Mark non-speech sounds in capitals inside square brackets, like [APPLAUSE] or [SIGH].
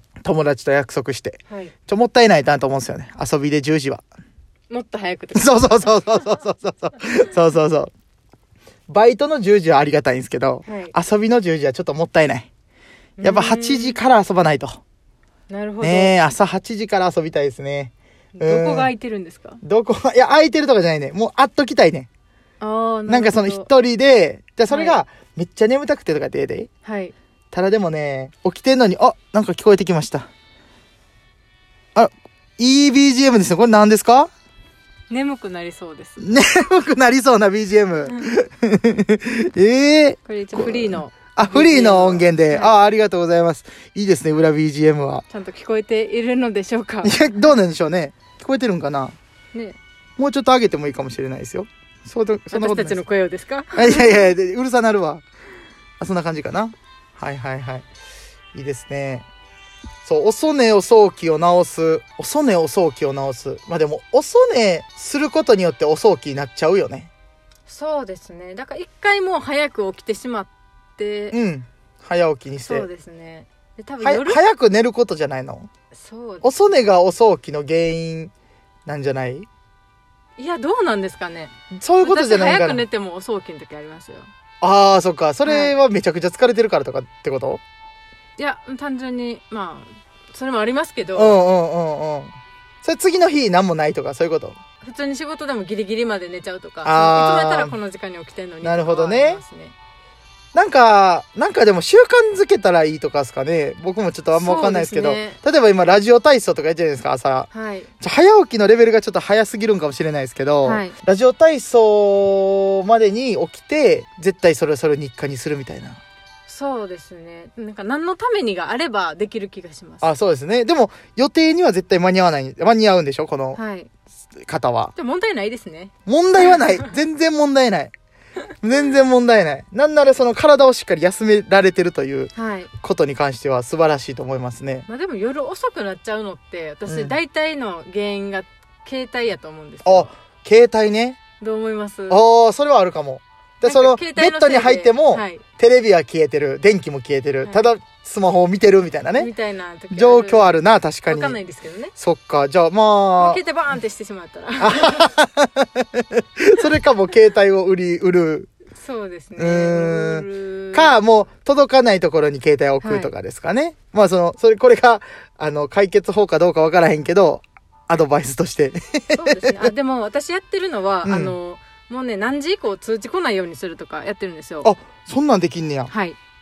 友達と約束して。はいちょ、もったいないなと思うんですよね。遊びで10時 [LAUGHS] は。もっと早くとかそうそうそうそうそうそうそう。そうそうそう。バイトの10時はありがたいんですけど、はい遊びの10時はちょっともったいない。やっぱうん8時から遊ばないと。なるほど、ねえ、朝8時から遊びたいですね。どこが空いてるんですかどこ、いや、空いてるとかじゃないね。もう、あっときたいね。あーなんかそのるほ一ど人で、じゃあそれはが、めっちゃ眠たくてとかでええで。はいただでもね、起きてんのに、あ、なんか聞こえてきました。あ、いい BGM ですね。これ何ですか眠くなりそうです [LAUGHS] 眠くなりそうな BGM。ええこれ一応フリーのあ、フリーの音源で。 BGM あ、ありがとうございます。いいですね、裏 BGM は。ちゃんと聞こえているのでしょうかいや、どうなんでしょうね。聞こえてるんかなねもうちょっと上げてもいいかもしれないですよ。そうと、そんなこ私とないですたちの声をですかあい [LAUGHS] やいやいやで、うるさなるわ。あ、そんな感じかな。はいはいはい。いいですね。そう、遅寝遅起きを直す。遅寝遅起きを直す。まあでも、遅寝することによって遅起きになっちゃうよね。そうですねだから一回もう早く起きてしまって、うん。早起きにして。そうですねで多分は夜早く寝ることじゃないのそう遅寝が遅起きの原因なんじゃないいやどうなんですかねそういうことじゃない私か早くら寝。ても遅起きの時ありますよああ、そっか。それはめちゃくちゃ疲れてるからとかってこと、いや単純にまあそれもありますけうど、んうんうんうん。それ次の日何もないとかそういうこと普通に仕事でもギリギリまで寝ちゃうとかあーいつもやったらこの時間に起きてんのにとかなるほどねはありますなんか、なんかでも習慣づけたらいいとかですかね。僕もちょっとあんまわかんないですけど。そうです例えば今ラジオ体操とかやってるじゃないですか、朝。はいちょ早起きのレベルがちょっと早すぎるんかもしれないですけど、はいラジオ体操までに起きて、絶対それをそれを日課にするみたいな。そうですねなんか何のためにがあればできる気がしますあ、そうですね。でも予定には絶対間に合わない、間に合うんでしょこのはい方は。でも問題ないですね問題は [LAUGHS] ない。全然問題ない。全然問題ない。なんならその体をしっかり休められてるというはいことに関しては素晴らしいと思いますね。まあでも夜遅くなっちゃうのっうて私ん大体の原因が携帯やと思うんですあ、よ携帯ね。どう思いますああ、それはあるかも。で、その、ベ携帯ッのドせいにで入っても、はいテレビは消えてる、電気も消えてる、はいただスマホを見てるみたいなね、みたいな時ある状況あるな、確かわかんなに。いですけどねそっか、じゃあもうまあ携、帯バーンってしてしまったらそれかもう携帯を売り、売る。そうですねうーんうーんか、もう届かないところに携帯を置くとかですかね。まあその、それ、これが、あの、解決法かどうかわからへんけど、アドバイスと [LAUGHS] して。そうですねあでも私やってるのは、うんあのもうね何時以降通知来ないようにするとかやってるんですよあそんなんできんねや。はい、